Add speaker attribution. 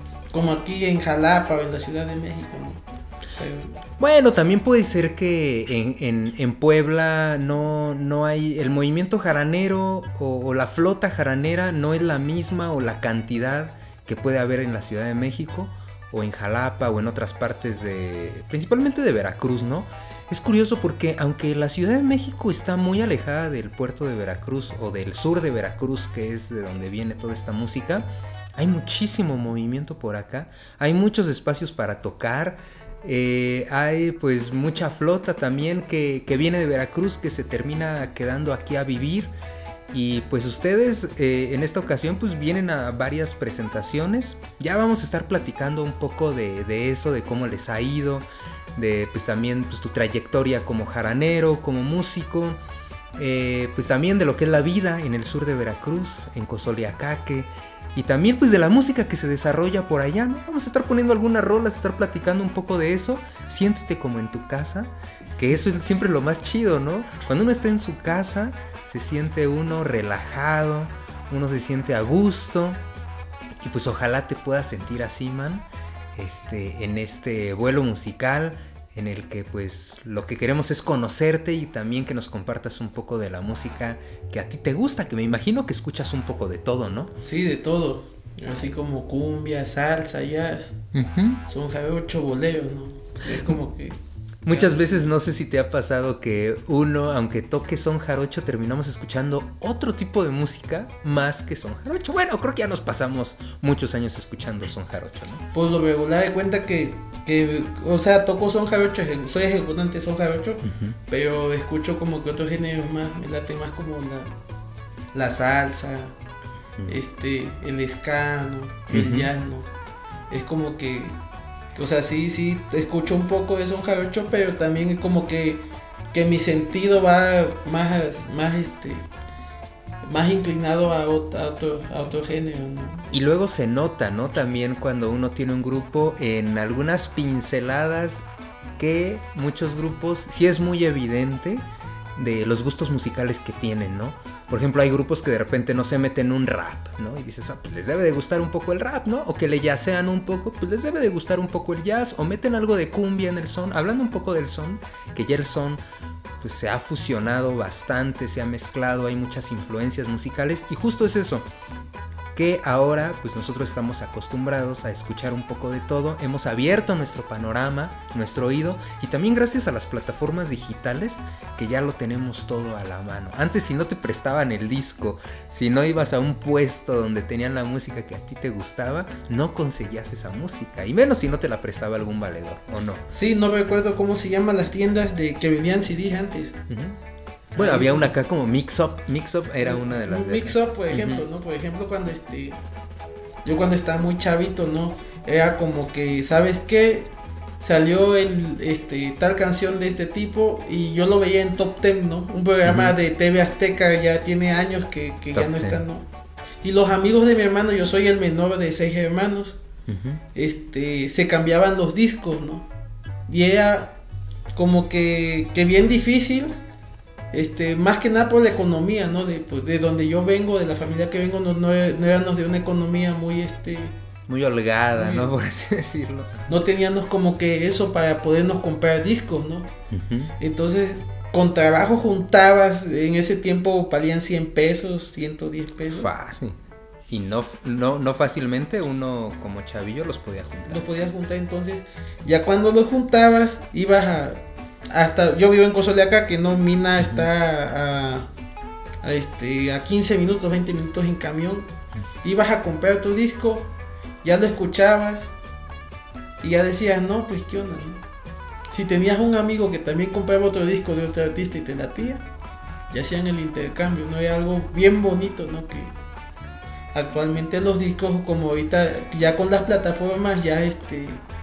Speaker 1: como aquí en Jalapa o en la Ciudad de México, ¿no?
Speaker 2: Bueno, también puede ser que en, Puebla no, no, hay el movimiento jaranero o, la flota jaranera no es la misma o la cantidad que puede haber en la Ciudad de México o en Jalapa o en otras partes de, principalmente de Veracruz, ¿no? Es curioso porque aunque la Ciudad de México está muy alejada del puerto de Veracruz o del sur de Veracruz, que es de donde viene toda esta música, hay muchísimo movimiento por acá, hay muchos espacios para tocar, eh, hay pues mucha flota también que, viene de Veracruz que se termina quedando aquí a vivir. Y pues ustedes eh, en esta ocasión pues vienen a varias presentaciones. Ya vamos a estar platicando un poco de, eso, de cómo les ha ido, de pues también pues, tu trayectoria como jaranero, como músico. Eh, pues también de lo que es la vida en el sur de Veracruz, en Cozoleacaque, y también pues de la música que se desarrolla por allá, ¿no? Vamos a estar poniendo algunas rolas, estar platicando un poco de eso. Siéntete como en tu casa, que eso es siempre lo más chido, ¿no? Cuando uno está en su casa, se siente uno relajado, uno se siente a gusto. Y pues ojalá te puedas sentir así, man, este, en este vuelo musical en el que pues lo que queremos es conocerte y también que nos compartas un poco de la música que a ti te gusta, que me imagino que escuchas un poco de todo, ¿no?
Speaker 1: Sí, de todo, así como cumbia, salsa, jazz, son ocho boleros, ¿no? Es como que
Speaker 2: Muchas veces no sé si te ha pasado que uno, aunque toque son jarocho, terminamos escuchando otro tipo de música más que son jarocho. Bueno, creo que ya nos pasamos muchos años escuchando son jarocho, ¿no?
Speaker 1: Pues lo regular de cuenta que, que o sea, toco son jarocho, soy ejecutante son jarocho, pero escucho como que otros géneros más, me late más como la, la salsa, este, el escano, el llano. Es como que o sea, sí, sí, escucho un poco de son jarocho, pero también es como que, que mi sentido va más, más este, más inclinado a a otro, género.
Speaker 2: Y luego se nota, ¿no? También cuando uno tiene un grupo en algunas pinceladas que muchos grupos sí es muy evidente de los gustos musicales que tienen, ¿no? Por ejemplo, hay grupos que de repente no se meten un rap, ¿no? Y dices, ah, pues les debe de gustar un poco el rap, ¿no? O que le yacean un poco, pues les debe de gustar un poco el jazz. O meten algo de cumbia en el son. Hablando un poco del son, que ya el son pues se ha fusionado bastante, se ha mezclado, hay muchas influencias musicales. Y justo es eso que ahora pues nosotros estamos acostumbrados a escuchar un poco de todo, hemos abierto nuestro panorama, nuestro oído y también gracias a las plataformas digitales que ya lo tenemos todo a la mano. Antes si no te prestaban el disco, si no ibas a un puesto donde tenían la música que a ti te gustaba, no conseguías esa música y menos si no te la prestaba algún valedor o no.
Speaker 1: Sí, no recuerdo cómo se llaman las tiendas de que vendían CD antes.
Speaker 2: Bueno, había una acá como Mix Up. Mix Up era una de las.
Speaker 1: Mix Up, por ejemplo, ¿no? Por ejemplo, cuando este. Yo cuando estaba muy chavito, ¿no? Era como que, ¿sabes qué? Salió el, este, tal canción de este tipo y yo lo veía en Top Ten, ¿no? Un programa de TV Azteca ya tiene años que, ya no está, ¿no? Y los amigos de mi hermano, yo soy el menor de seis hermanos, este, se cambiaban los discos, ¿no? Y era como que, que bien difícil este, más que nada por la economía, ¿no? De, pues, de donde yo vengo, de la familia que vengo, no, no, éramos de una economía muy, este...
Speaker 2: Muy holgada, ¿no? Por así decirlo.
Speaker 1: No teníamos como que eso para podernos comprar discos, ¿no? Entonces, con trabajo juntabas, en ese tiempo valían 100 pesos, 110 pesos.
Speaker 2: Fácil. Y no, no, no fácilmente uno como chavillo los podía juntar.
Speaker 1: Los podías juntar, entonces, ya cuando los juntabas, ibas a hasta yo vivo en acá que no Mina está a, a, este a 15 minutos, 20 minutos en camión. Ibas a comprar tu disco, ya lo escuchabas y ya decías, "No, pues qué onda." Si tenías un amigo que también compraba otro disco de otro artista y te latía, ya hacían el intercambio, no era algo bien bonito, ¿no? Que actualmente los discos como ahorita ya con las plataformas ya este